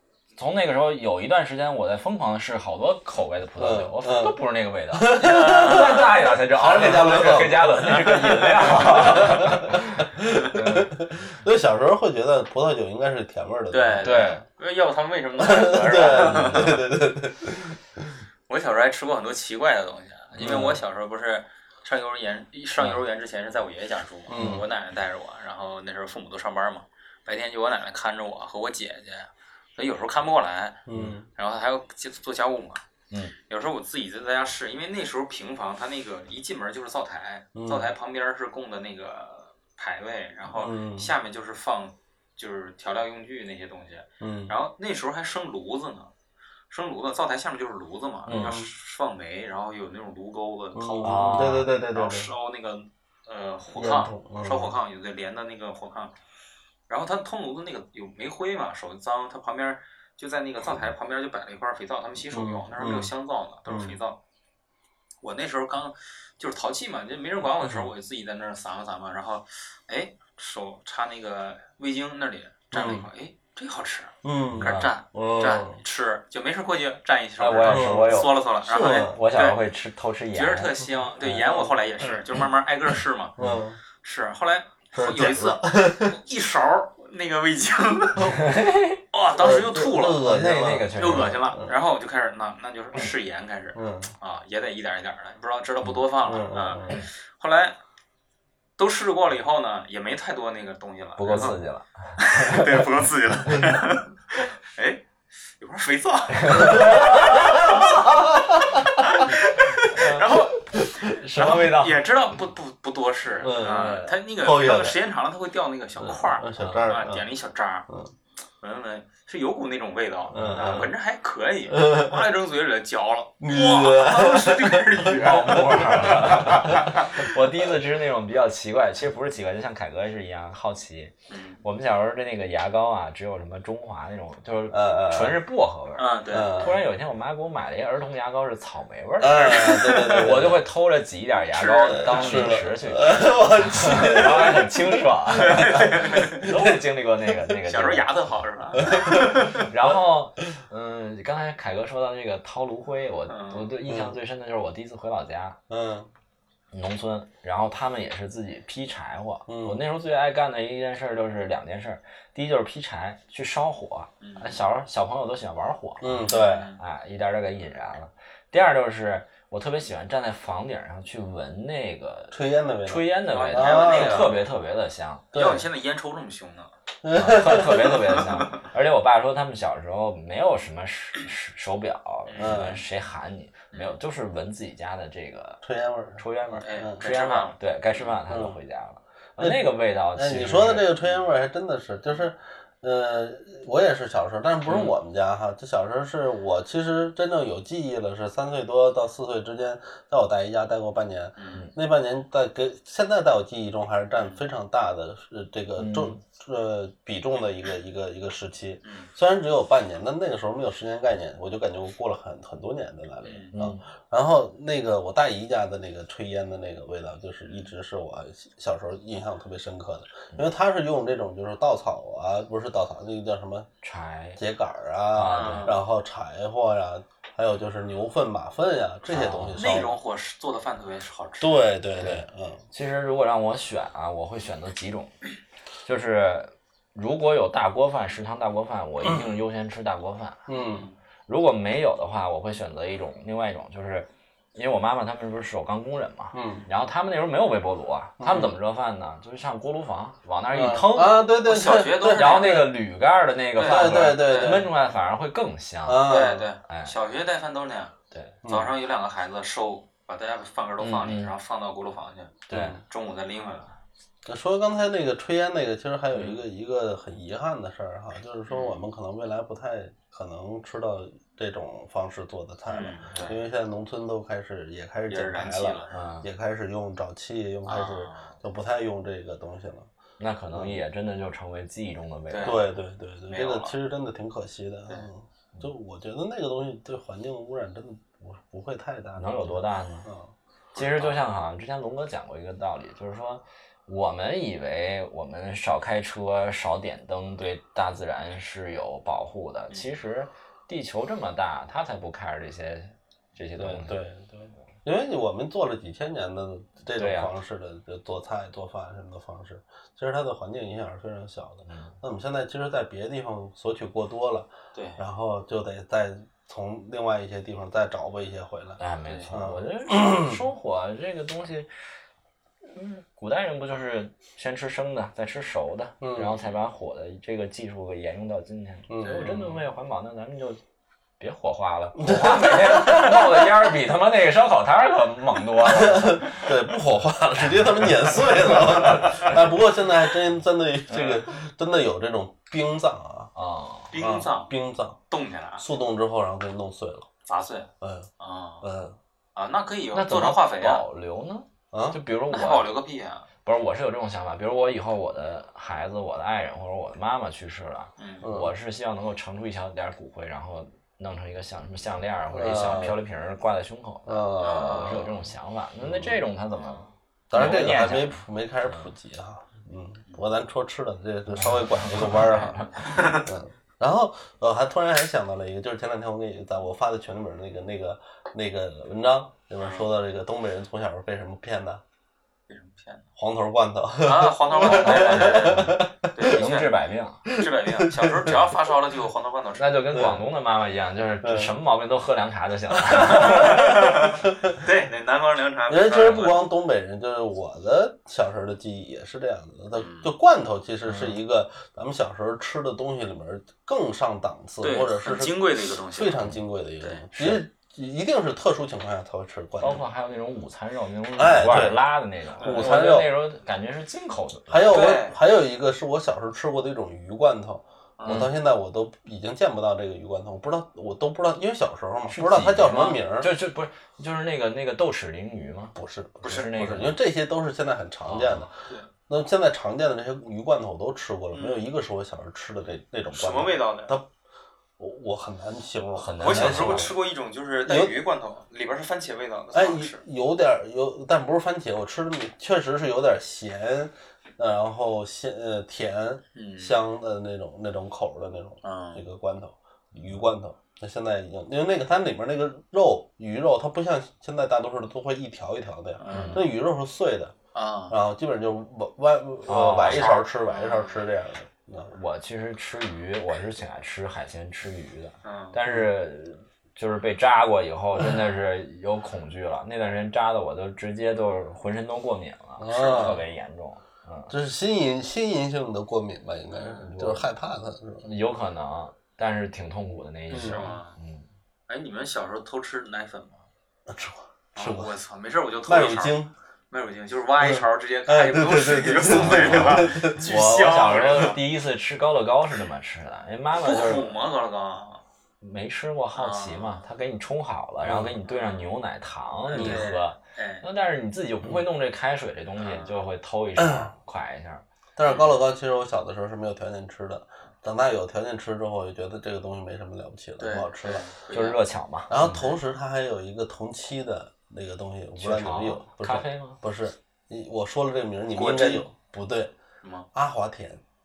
从那个时候有一段时间，我在疯狂的试好多口味的葡萄酒，嗯我嗯都不是那个味道。再大一点才知道，还是黑加仑哦那是黑加仑，那是个饮料。所以小时候会觉得葡萄酒应该是甜味儿的东西。对对，要不他们为什么能 来合适啊？对对对对 对，我小时候还吃过很多奇怪的东西，啊，因为嗯我小时候不是上幼儿园上幼儿园之前是在我爷爷家住嘛，嗯我奶奶带着我，然后那时候父母都上班嘛，白天就我奶奶看着我和我姐姐，所以有时候看不过来，嗯然后还要接做家务嘛。嗯，有时候我自己就在家试，因为那时候平房它那个一进门就是灶台，嗯灶台旁边是供的那个牌位，然后嗯下面就是放就是调料用具那些东西，嗯然后那时候还生炉子呢，生炉子，灶台下面就是炉子嘛，嗯要放煤，然后有那种炉钩子烤炉，嗯，啊对对对对对然后对，烧那个呃火烟炕筒，嗯烧火炕有的连的那个火炕，然后他通炉子那个有煤灰嘛，手脏，他旁边就在那个灶台旁边就摆了一块肥皂，他们洗手用嗯，那时候没有香皂呢，都是肥皂。我那时候刚就是淘气嘛，就没人管我的时嗯候，我就自己在那儿撒嘛撒嘛，然后哎手插那个味精那里蘸了一口，哎这个好吃，嗯开始蘸。嗯，蘸吃，就没事过去蘸一手哎，我也是是，我嗦有，了嗦了，然后是哎吗 我小时候会吃偷吃对盐，觉着特香。对盐我后来也是，就慢慢挨个试嘛，嗯，是。后来是有一次一勺那 个味精，哇，当时就吐了，恶那心了那个确实又恶心了。然后我就开始那那就是试盐开始嗯啊，也得一点一点的，不知道知道不多放嗯了啊。嗯嗯后来都试过了以后呢，也没太多那个东西了，不够刺激了。 对，不够刺激了。哎，有块肥皂， 然后 什么味道？也知道不不不多事嗯啊，它那个抱怨它的时间长了它会掉那个小块儿嗯小渣儿啊，嗯点了一小渣儿嗯，闻闻是有股那种味道，嗯啊嗯闻着还可以，嗯后来扔嘴里了嚼了，嗯哇，当时就开始哕， 我第一次吃那种比较奇怪，其实不是奇怪，就像凯哥是一样好奇。嗯我们小时候的那个牙膏啊，只有什么中华那种，就是嗯呃呃纯是薄荷味儿。啊对，呃突然有一天，我妈给我买了一个儿童牙膏，是草莓味儿的，哎，对对对， 我就会偷着挤一点牙膏吃当吃零了食去， 我去，然后还很清 爽。都没经历过那个那个。小时候牙特好是吧？然后，嗯，刚才凯哥说到这个掏炉灰，我嗯我对印象最深的就是我第一次回老家嗯农村，然后他们也是自己劈柴火。嗯我那时候最爱干的一件事儿就是两件事儿，第一就是劈柴去烧火，嗯小时候小朋友都喜欢玩火，嗯，对，哎，一点点给引燃了。第二就是我特别喜欢站在房顶上去闻那个炊烟的味道，炊烟的味道，还有那个啊特别特别的香。对要你现在烟抽这么凶呢？啊特特别特别的香。而且我爸说，他们小时候没有什么手手手表，什么谁喊你没有，就是闻自己家的这个炊烟味儿。抽烟味儿，哎嗯，抽该吃烟饭味儿了，，对该吃饭了，他就回家了。啊那个味道，哎，其实你说的是这个炊烟味儿还真的是，就是，呃，我也是小时候，但是不是嗯我们家哈，就小时候是我其实真正有记忆了，是三岁多到四岁之间，在我大姨家待过半年，嗯那半年在给现在在我记忆中还是占非常大的呃这个重呃比重的一个一个一个时期，嗯虽然只有半年，但那个时候没有时间概念，我就感觉我过了很很多年在那里嗯啊。然后那个我大姨家的那个炊烟的那个味道，就是一直是我小时候印象特别深刻的，因为它是用这种就是稻草啊，不是稻草，那个叫什么柴，秸秆儿啊，啊然后柴火呀、还有就是牛粪、马粪呀、这些东西烧的。啊那种火是做的饭特别好吃，对对对，嗯其实如果让我选啊，我会选择几种，就是如果有大锅饭，食堂大锅饭，我一定优先吃大锅饭。嗯如果没有的话，我会选择一种另外一种，就是因为我妈妈他们不是首钢工人嘛，嗯，然后他们那时候没有微波炉啊，他们怎么热饭呢？就是上锅炉房往那儿一腾，啊，对对，我小学都是然后那个铝盖儿的那个对饭盒对对对对焖出来反而会更香。啊，对对哎，小学带饭都是那样。对早上有两个孩子收，把大家饭盒都放嗯里，嗯然后放到锅炉房去。对，中午再拎回来。说刚才那个炊烟那个，其实还有一个、嗯一个很遗憾的事儿哈，就是说我们可能未来不太可能吃到这种方式做的菜了，嗯，对，因为现在农村都开始也开始也是减燃排气了，了。嗯，也开始用沼气，用开始啊，就不太用这个东西了。那可能也真的就成为记忆中的味道。对对对对对，没这有个了其实真的挺可惜的。对嗯，就我觉得那个东西对环境污染真的不不会太大，能有多？大呢？嗯其实就像好像之前龙哥讲过一个道理，就是说我们以为我们少开车、少点灯对大自然是有保护的，其嗯实地球这么大，它才不 care 这些这些东对西。对对，因为我们做了几千年的这种对呀方式的，就做菜、做饭什么的方式，其实它对环境影响是非常小的。嗯那我们现在其实，在别的地方索取过多了，对，然后就得再从另外一些地方再找吧一些回 来。哎，没错，嗯我觉得生火啊这个东西，嗯，古代人不就是先吃生的，再吃熟的，嗯然后才把火的这个技术给沿用到今天。嗯如果真的为了环保，那咱们就别火 化了，火化每天冒的烟儿比他妈那个烧烤摊儿可猛多 了。对，不火化了，直接他妈碾碎 了。哎，不过现在还真真的这个嗯真的有这种冰葬啊，啊、冰啊葬冰葬冻起来速冻之后，然后给弄碎了。砸碎嗯啊嗯啊，那可以那做成怎么化肥啊。保留呢？啊就比如那还 保留我，个屁啊！不是，我是有这种想法。比如我以后我的孩子、我的爱人或者我的妈妈去世了，嗯嗯我是希望能够盛出一小点儿骨灰，然后弄成一个像什么项链儿或者一嗯小漂流瓶儿挂在胸口的。啊！我是有这种想法。那那这种他怎么？当然这个还有没念想普没开始普及啊。嗯，不过咱说吃的这这稍微拐了个弯儿哈。 嗯，然后呃，还突然还想到了一个，就是前两天我给你在我发的群里面那个那个那个文章里面说到这个东北人从小是被什么骗的？为什么骗呢？黄头罐头。啊，黄桃罐头，对，嗯的能治确百病，啊治百病。小时候只要发烧了就有黄桃罐头吃那。就嗯 跟广东的妈妈一样，就是什么毛病都喝凉茶就行了。对对南方凉茶。 因为其实不光东北人，就是我的小时候的记忆也是这样子嗯的。就罐头其实是一个咱们小时候吃的东西里面更上档次，对或者是很金贵的一个东西嗯非常金贵的一个东西。对因为一定是特殊情况下才会吃罐包头。括还有那种午餐肉，那种哎五二对嗯拉的那种，午餐肉我觉得那时候感觉是进口的，还有我对还有一个是我小时候吃过的一种鱼罐头，嗯我到现在我都已经见不到这个鱼罐头，我不知道我都不知道，因为小时候嘛，不知道它叫什么名儿。就就不是就是那个那个豆豉鲮鱼吗？不是不不是那不个是，因为这些都是现在很常见的啊哦。那现在常见的这些鱼罐头我都吃过了，嗯没有一个是我小时候吃的这那种什罐头。么味？道呢？它我我很难形容，很难我形容小时候吃过一种，就是带有鱼罐头，里边是番茄味道的，哎很好吃。，有点儿有，但不是番茄，我吃的确实是有点咸，呃然后鲜呃甜嗯香的那种那种口儿的那种那嗯，个罐头，鱼罐头。那现在已经，因为那个它里面那个肉鱼肉，它不像现在大多数的都会一条一条的呀，嗯那鱼肉是碎的，啊，然后基本就崴崴呃哦崴一勺吃，崴一勺吃这样嗯的。啊我其实吃鱼，我是挺爱吃海鲜、吃鱼的，嗯，但是就是被扎过以后，真的是有恐惧嗯了。那段时间扎的我都直接都是浑身都过敏了，啊是特别严重。这是心因心因性的过敏吧，应该嗯是，就是害怕它，是吧？有可能，但是挺痛苦的那一是次。吗？嗯，哎，你们小时候偷吃奶粉吗？吃过啊吃过我操，没事儿我就偷麦一乳勺，精，麦乳精就是挖一勺直接咔哎，也不对用对水对就对，送嘴里了，巨我我小香。时候第一次吃高乐高是这么吃的，因为妈妈不就是苦吗？高乐啊高？没吃过，好奇啊嘛，她给你冲好了，然后给你兑上牛奶糖嗯你对喝。哎，那但是你自己就不会弄这开水这东西，嗯就会偷一勺，㧟一下。但是高乐高其实我小的时候是没有条件吃的，长大有条件吃之后，我就觉得这个东西没什么了不起了，对，不好吃了。就是热巧嘛。然后同时它还有一个同期的那个东西，我不知道你们有不雀巢是咖啡吗？不是，你我说了这个名儿，你们果应该珍有不对，什么？阿华田